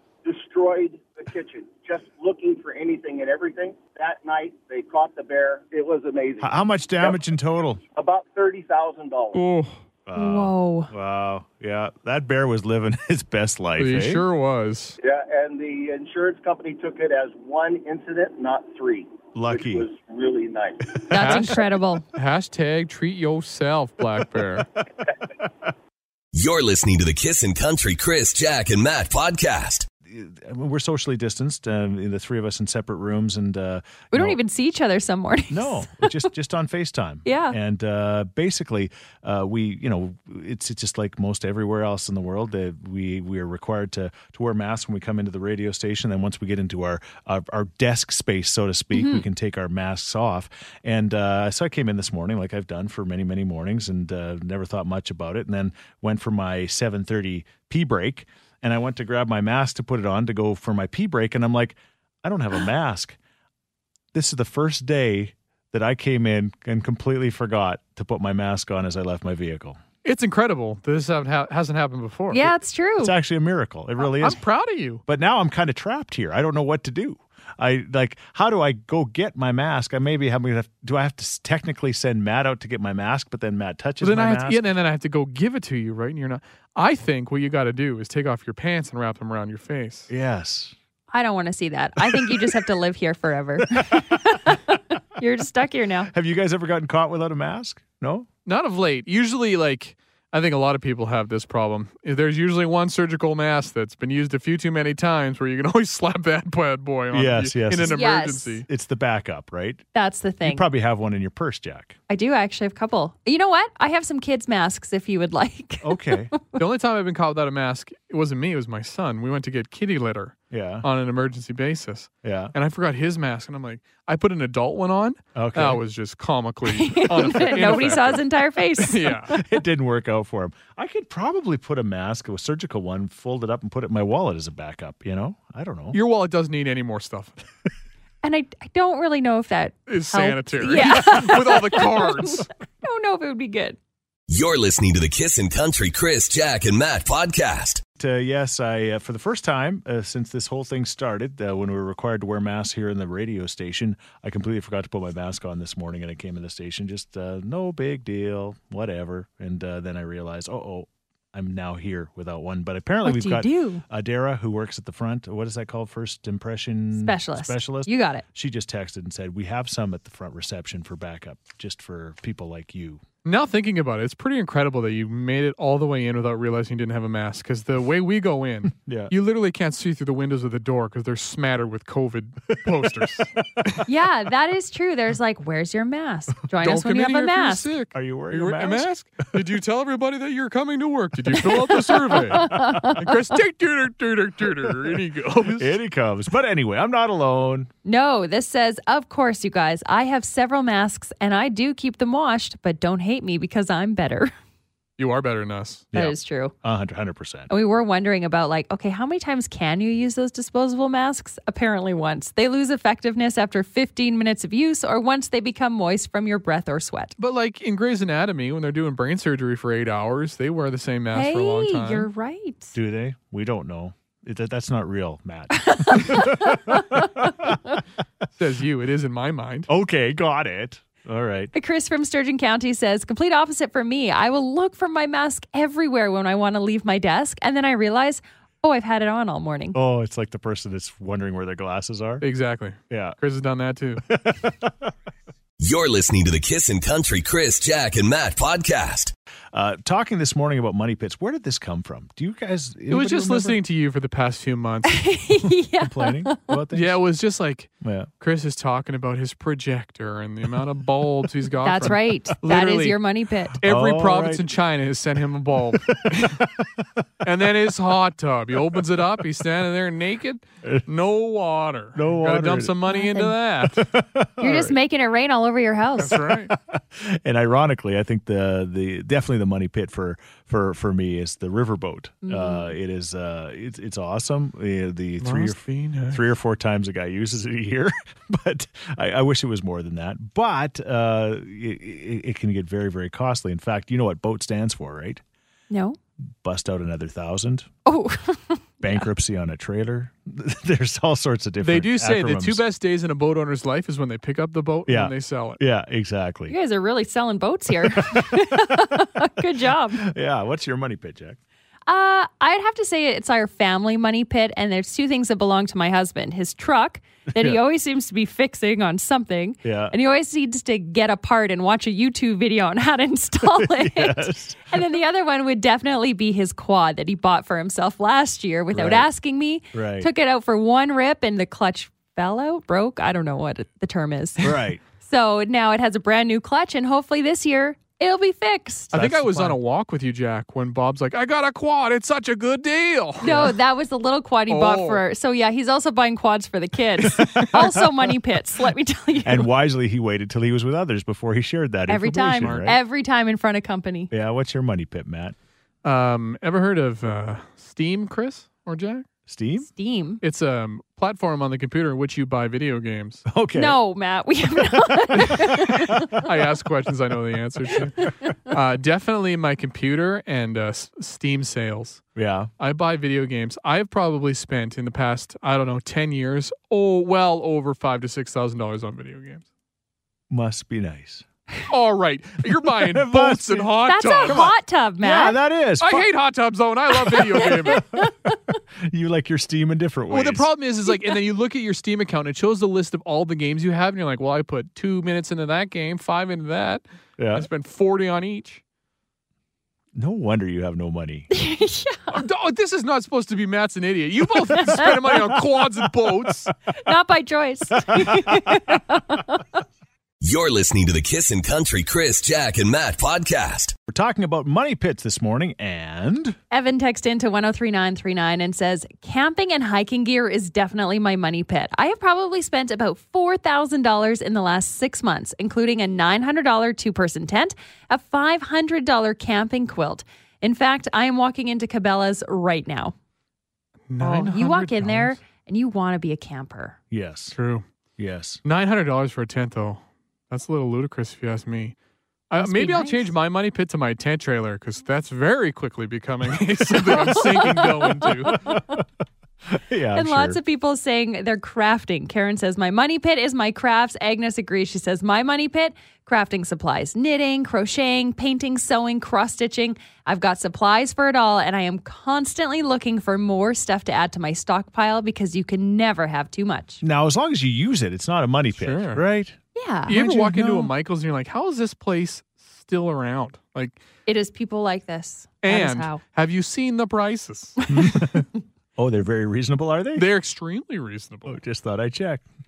destroyed the kitchen, just looking for anything and everything. That night, they caught the bear. It was amazing. H- How much damage in total? About $30,000. oh, Whoa. Wow. Yeah, that bear was living his best life. he eh? sure was. Yeah, and the insurance company took it as one incident, not three. Lucky. Which was really nice. That's Ash- incredible. Hashtag treat yourself, black bear. You're listening to the Kissin' Country Chris, Jack, and Matt podcast. I mean, we're socially distanced, um, the three of us in separate rooms, and uh, We you don't know- even see each other some mornings. No, just just on FaceTime. Yeah. and uh, basically, uh, we you know it's it's just like most everywhere else in the world that we we are required to to wear masks when we come into the radio station. Then once we get into our our, our desk space, so to speak, Mm-hmm. we can take our masks off. And uh, so I came in this morning, like I've done for many many mornings, and uh, never thought much about it. And then went for my seven thirty p break, and I went to grab my mask to put it on to go for my pee break, and I'm like, I don't have a mask this is the first day that I came in and completely forgot to put my mask on as I left my vehicle. It's incredible. that This haven't ha- hasn't happened before. Yeah, it's true. It's actually a miracle. It really I'm is. proud of you. But now I'm kind of trapped here. I don't know what to do. I like how do I go get my mask? I maybe have do I have to s- technically send Matt out to get my mask, but then Matt touches But then my I have mask. to, yeah, and then I have to go give it to you, right? And you're not. I think what you got to do is take off your pants and wrap them around your face. yes. I don't want to see that. I think you just have to live here forever. You're just stuck here now. Have you guys ever gotten caught without a mask? No. Not of late. Usually, like I think a lot of people have this problem. There's usually one surgical mask that's been used a few too many times where you can always slap that bad boy on Yes, you yes. in an Yes. emergency. It's the backup, right? That's the You thing. probably have one in your purse, Jack. I do actually have a couple. You know what? I have some kids' masks if you would like. Okay. The only time I've been caught without a mask, it wasn't me, it was my son. We went to get kitty litter yeah. on an emergency basis. Yeah. And I forgot his mask, and I'm like, I put an adult one on. Okay. That was just comically unaff- Nobody saw his entire face. yeah. it didn't work out for him. I could probably put a mask, a surgical one, fold it up and put it in my wallet as a backup, you know? I don't know. Your wallet doesn't need any more stuff. And I, I don't really know if that It's helped. sanitary. Yeah. With all the cards. I don't know if it would be good. You're listening to the Kissin' Country Chris, Jack, and Matt podcast. Uh, yes, I uh, for the first time uh, since this whole thing started, uh, when we were required to wear masks here in the radio station, I completely forgot to put my mask on this morning, and I came in the station just uh, no big deal, whatever. And uh, then I realized, oh, oh, I'm now here without one. But apparently What we've do you got do? Adara who works at the front. What is that called? First impression Specialist. Specialist. You got it. she just texted and said we have some at the front reception for backup, just for people like you. Now thinking about it, it's pretty incredible that you made it all the way in without realizing you didn't have a mask. Because the way we go in, Yeah. you literally can't see through the windows of the door because they're smattered with COVID posters. Yeah, that is true. There's like, where's your mask? Join Don't us when you come in have here a mask. if you're sick. Are you wearing You your wearing a mask? mask? Did you tell everybody that you're coming to work? Did you fill out the survey? And Chris, tick, tutor, tutor, tutor. And he goes. In he comes. But anyway, I'm not alone. No, this says, of course, you guys. I have several masks and I do keep them washed, but don't hate me because I'm better. You are better than us. That is Yeah. true. A hundred hundred percent. And we were wondering about, like, okay, how many times can you use those disposable masks? Apparently, once. They lose effectiveness after 15 minutes of use or once they become moist from your breath or sweat. But like in Grey's Anatomy, when they're doing brain surgery for eight hours, they wear the same mask hey, for a long time. you're right. Do they? We don't know. It- that- that's not real, Matt. Says you. It is in my mind. okay, got it. All right. Chris from Sturgeon County says, complete opposite for me. I will look for my mask everywhere when I want to leave my desk. And then I realize, oh, I've had it on all morning. Oh, it's like the person that's wondering where their glasses are. Exactly. Yeah. Chris has done that too. You're listening to the Kissin' Country Chris, Jack, and Matt podcast. Uh, talking this morning about money pits. Where did this come from? Do you guys? It was just listening to you for the past few months. yeah. Complaining about this? yeah, it was just like Yeah. Chris is talking about his projector and the amount of bulbs he's got. That's from- right. that is Literally. your money pit. Every All province right. in China has sent him a bulb. and then his hot tub. He opens it up. He's standing there naked. No water. No Gotta water in dump it. some money into that. You're just making it rain all over your house. That's right. And ironically, I think the the definitely the money pit for for for me is the riverboat. Mm-hmm. Uh, it is uh, it's it's awesome. The, the three or Must be Uh-huh. nice. three or four times a guy uses it a year, but I, I wish it was more than that. But uh, it, it it can get very, very costly. In fact, you know what boat stands for, right? No. Bust out another thousand, Oh, bankruptcy on a trailer. There's all sorts of different. They do say the acronyms. two best days in a boat owner's life is when they pick up the boat Yeah. and when they sell it. Yeah, you exactly. guys are really selling boats here. Good job. Yeah, what's your money pit, Jack? Uh, I'd have to say it's our family money pit, and there's two things that belong to my husband: his truck that he Yeah. always seems to be fixing on something, Yeah. and he always needs to get a part and watch a YouTube video on how to install it. And then the other one would definitely be his quad that he bought for himself last year without Right. asking me. Right. Took it out for one rip, and the clutch fell out, broke. I don't know what it- the term is. Right. so now it has a brand new clutch, and hopefully this year it'll be fixed. I think That's I was fine. on a walk with you, Jack, when Bob's like, I got a quad. It's such a good deal. No, that was the little quad he bought Oh. for. So yeah, he's also buying quads for the kids. also money pits. Let me tell you. And wisely, he waited till he was with others before he shared that every information, time, right? every time in front of company. yeah, what's your money pit, Matt? Um, ever heard of uh, Steam, Chris or Jack? Steam? Steam. It's a platform on the computer in which you buy video games. Okay. No, Matt, we have not. I ask questions I know the answer to. Uh, definitely my computer and uh, s- Steam sales. Yeah. I buy video games. I've probably spent in the past, I don't know, ten years. Oh, well over five to six thousand dollars on video games. Must be nice. All right, you're buying Must boats and be- hot That's tubs. a hot tub, Yeah, Matt. that is. I hate hot tubs though, and I love video gaming. you like your steam in different ways. Well, the problem is, is like, and then you look at your Steam account, and it shows the list of all the games you have, and you're like, well, I put two minutes into that game, five into that. Yeah. I spent forty on each. No wonder you have no money. Oh, this is not supposed to be Matt's an idiot. You both spend money on quads and boats. Not by choice. You're listening to the Kissin' Country Chris, Jack, and Matt podcast. We're talking about money pits this morning, and Evan texted into 103939 and says, Camping and hiking gear is definitely my money pit. I have probably spent about $4,000 in the last six months, including a $900 two person tent, a $500 camping quilt. In fact, I am walking into Cabela's right now. Oh, you walk in there and you want to be a camper. yes, True. yes. Nine hundred dollars for a tent, though. That's a little ludicrous, if you ask me. Uh, Must be maybe I'll nice. change my money pit to my tent trailer because that's very quickly becoming something I'm sinking dough into. Yeah, I'm and lots sure. of people saying they're crafting. Karen says, My money pit is my crafts. Agnes agrees. She says, My money pit, crafting supplies, knitting, crocheting, painting, sewing, cross stitching. I've got supplies for it all, and I am constantly looking for more stuff to add to my stockpile because you can never have too much. Now, as long as you use it, it's not a money pit, Sure. right? Yeah. You ever How'd you walk into know? a Michael's and you're like, "How is this place still around?" Like, It is people like this. that is and how. have you seen the prices? Oh, they're very reasonable, are they? They're extremely reasonable. oh, just thought I check.